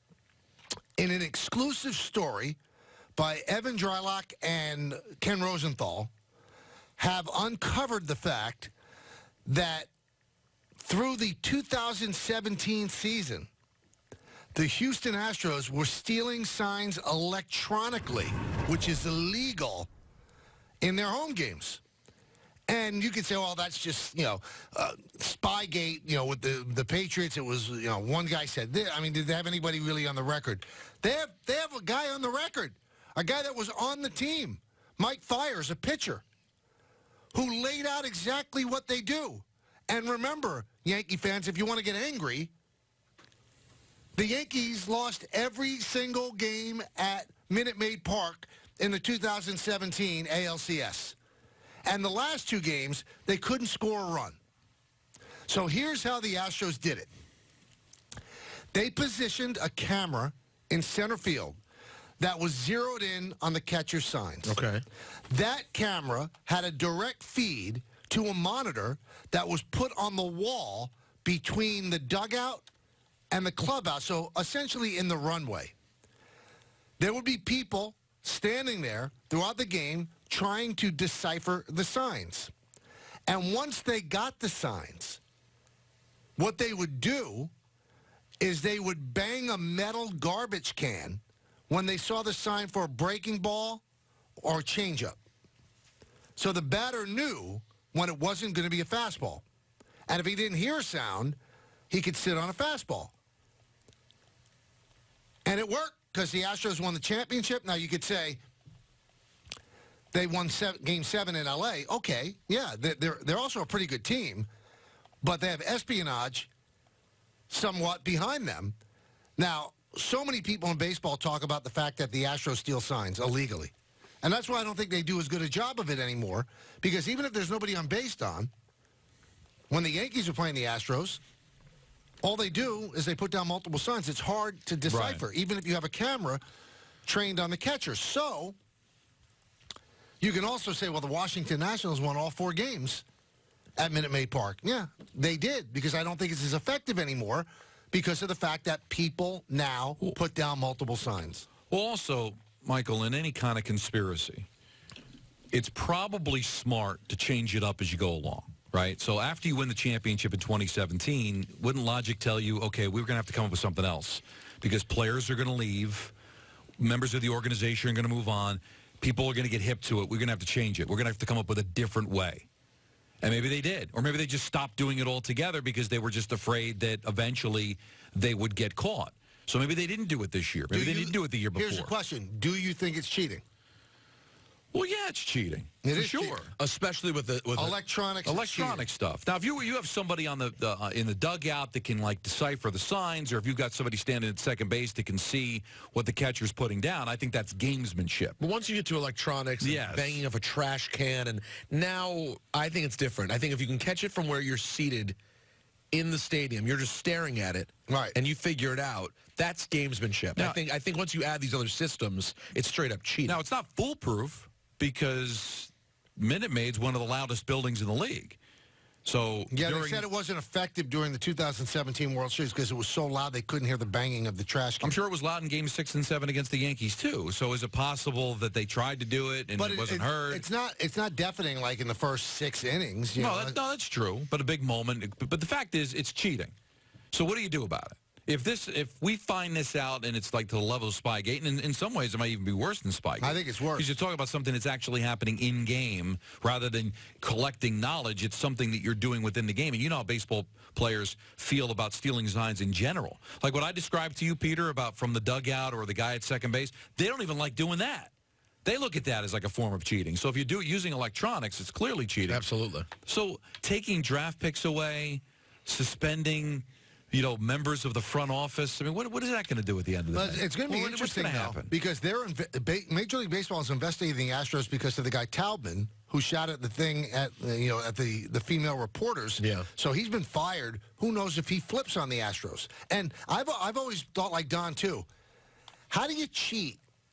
in an exclusive story by Evan Drellich and Ken Rosenthal, have uncovered the fact that through the 2017 season, the Houston Astros were stealing signs electronically, which is illegal in their home games. And you could say, well, that's just, you know, uh, Spygate, you know, with the, the Patriots, it was, you know, one guy said this. I mean, did they have anybody really on the record? They have, they have a guy on the record, a guy that was on the team, Mike Fiers, a pitcher, who laid out exactly what they do. And remember, Yankee fans, if you want to get angry, the Yankees lost every single game at Minute Maid Park in the 2017 ALCS. And the last two games, they couldn't score a run. So here's how the Astros did it. They positioned a camera in center field that was zeroed in on the catcher's signs. Okay. That camera had a direct feed to a monitor that was put on the wall between the dugout and the clubhouse, so essentially in the runway. There would be people standing there throughout the game trying to decipher the signs. And once they got the signs, what they would do is they would bang a metal garbage can when they saw the sign for a breaking ball or a changeup. So the batter knew when it wasn't going to be a fastball. And if he didn't hear a sound, he could sit on a fastball. And it worked because the Astros won the championship. Now you could say they won seven, game seven in L.A. Okay, yeah, they're, they're also a pretty good team, but they have espionage somewhat behind them. Now, so many people in baseball talk about the fact that the Astros steal signs illegally. And that's why I don't think they do as good a job of it anymore. Because even if there's nobody on base on, when the Yankees are playing the Astros, all they do is they put down multiple signs. It's hard to decipher, right. even if you have a camera trained on the catcher. So you can also say, well, the Washington Nationals won all four games at Minute Maid Park. Yeah, they did, because I don't think it's as effective anymore because of the fact that people now put down multiple signs. Well, also, Michael, in any kind of conspiracy, it's probably smart to change it up as you go along, right? So after you win the championship in 2017, wouldn't logic tell you, okay, we're going to have to come up with something else because players are going to leave, members of the organization are going to move on, people are going to get hip to it. We're going to have to change it. We're going to have to come up with a different way. And maybe they did. Or maybe they just stopped doing it altogether because they were just afraid that eventually they would get caught. So maybe they didn't do it this year. Maybe they didn't do it the year before. Here's the question. Do you think it's cheating? Well, yeah, it's cheating. It for sure, cheating. especially with the with electronic electronic stuff. Now, if you you have somebody on the, the uh, in the dugout that can like decipher the signs, or if you've got somebody standing at second base that can see what the catcher's putting down, I think that's gamesmanship. But once you get to electronics, yes. banging of a trash can, and now I think it's different. I think if you can catch it from where you're seated in the stadium, you're just staring at it, right, and you figure it out. That's gamesmanship. Now, I think I think once you add these other systems, it's straight up cheating. Now it's not foolproof because Minute Maid's one of the loudest buildings in the league. So yeah, during, they said it wasn't effective during the 2017 World Series because it was so loud they couldn't hear the banging of the trash. Can. I'm sure it was loud in Game Six and Seven against the Yankees too. So is it possible that they tried to do it and but it, it wasn't it, heard? It's not. It's not deafening like in the first six innings. no, that, no, that's true. But a big moment. But the fact is, it's cheating. So what do you do about it? If this, if we find this out and it's like to the level of Spygate, and in, in some ways it might even be worse than Spygate. I think it's worse. Because you're talking about something that's actually happening in game rather than collecting knowledge. It's something that you're doing within the game. And you know how baseball players feel about stealing signs in general. Like what I described to you, Peter, about from the dugout or the guy at second base, they don't even like doing that. They look at that as like a form of cheating. So if you do it using electronics, it's clearly cheating. Absolutely. So taking draft picks away, suspending you know, members of the front office. I mean, what, what is that going to do at the end of the well, day? It's going to be well, interesting, though, happen? because they're Major League Baseball is investigating the Astros because of the guy Taubman who shot at the thing at uh, you know at the the female reporters. Yeah. So he's been fired. Who knows if he flips on the Astros? And I've I've always thought like Don too. How do you cheat